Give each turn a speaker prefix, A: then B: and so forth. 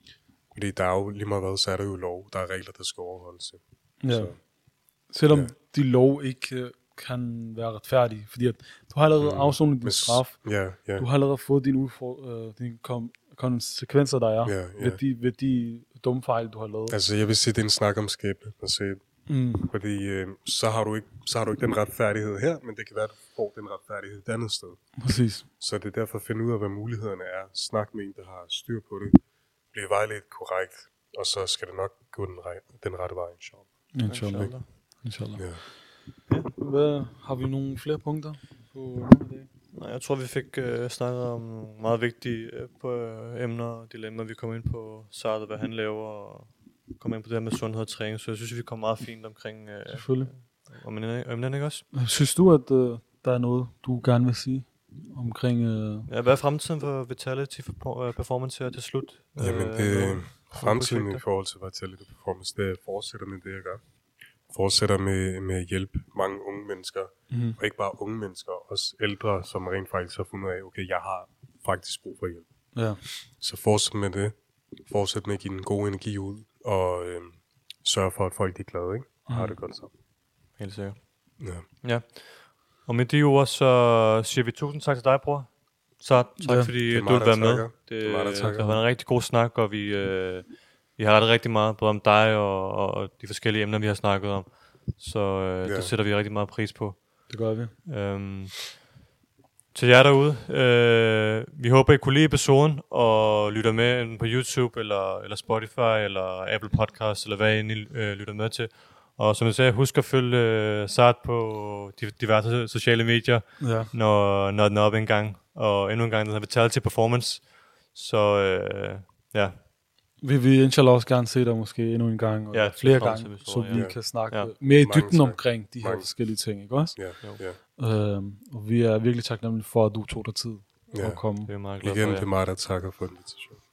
A: Fordi der er jo lige meget hvad, så er der jo lov, der er regler, der skal overholdes.
B: Ja.
A: Så,
B: Selvom
A: Ja.
B: de lov ikke øh, kan være retfærdige, fordi at du har allerede mm. afsonet din straf,
A: Ja, ja.
B: du har allerede fået dine, udfor, øh, dine kom, konsekvenser, der er,
A: Ja, ja.
B: Ved, de, ved de dumme fejl, du har lavet.
A: Altså, jeg vil sige, det er en snak om skæbne. Altså,
B: Mm.
A: fordi øh, så, har du ikke, så har du ikke den retfærdighed her, men det kan være, at du får den retfærdighed et andet sted.
B: Præcis.
A: Så det er derfor at finde ud af, hvad mulighederne er. Snak med en, der har styr på det. Bliv vejledt korrekt, og så skal det nok gå den, rej- den rette vej, inshallah.
B: Inshallah.
C: Inshallah.
B: Inshallah.
A: Ja.
B: Hvad, har vi nogle flere punkter på det?
C: Nej, jeg tror, vi fik øh, snakket om meget vigtige øh, på, øh, emner og dilemmaer. Vi kom ind på Sartre, hvad han laver, og kom ind på det her med sundhed og træning. Så jeg synes, vi kom meget fint omkring øh,
B: Selvfølgelig.
C: om emnerne, ikke også?
B: Synes du, at øh, der er noget, du gerne vil sige omkring... Øh,
C: Ja, hvad er fremtiden for Vitality for, øh, Performance her til slut?
A: Jamen,
C: Øh,
A: det,
C: nogle-
A: fremtiden i forhold til Vitality Performance, det er, fortsætter med det, jeg gør. Fortsætter med, med at hjælpe mange unge mennesker,
B: mm,
A: og ikke bare unge mennesker, også ældre, som rent faktisk har fundet ud af, okay, jeg har faktisk brug for hjælp.
B: ja.
A: Så fortsæt med det. Fortsæt med at give den gode energi ud, og øh, sørg for, at folk de er glade, ikke? Og har
B: Mhm.
A: det godt sammen.
C: Helt sikkert.
A: Ja.
C: Ja. Og med de ord, så siger vi tusind tak til dig, bror. Så tak,
B: Ja,
C: fordi
A: det er
C: du vil være med. Det,
A: Det er mig, der
C: det har været en rigtig god snak, og vi, øh, vi har rettet rigtig meget, både om dig og, og, de forskellige emner, vi har snakket om. Så øh,
A: Ja.
C: det sætter vi rigtig meget pris på.
B: Det gør vi.
C: Øhm, til jer derude, øh, vi håber, I kunne lide episoden og lytter med enten på YouTube, eller, eller Spotify, eller Apple Podcast, eller hvad I øh, lytter med til. Og som jeg sagde, husk at følge øh, Sart på de, diverse sociale medier,
B: Ja.
C: når, når den er op en gang. Og endnu en gang, den har til performance. Så øh, ja,
B: Vi vil inshallah også gerne se dig måske endnu en gang, og
C: Ja,
B: ja, flere gange, så vi
A: ja.
B: kan snakke
C: Ja.
B: ja. mere i
A: Mange
B: dybden
A: tak.
B: omkring de her
A: Mange.
B: forskellige ting, ikke også?
A: Ja, ja.
B: Øhm, og vi er virkelig taknemmelige for, at du tog dig tid
A: Ja.
B: at komme.
C: det er meget glad
A: Igen,
C: for.
A: det er mig, der takker for invitationen.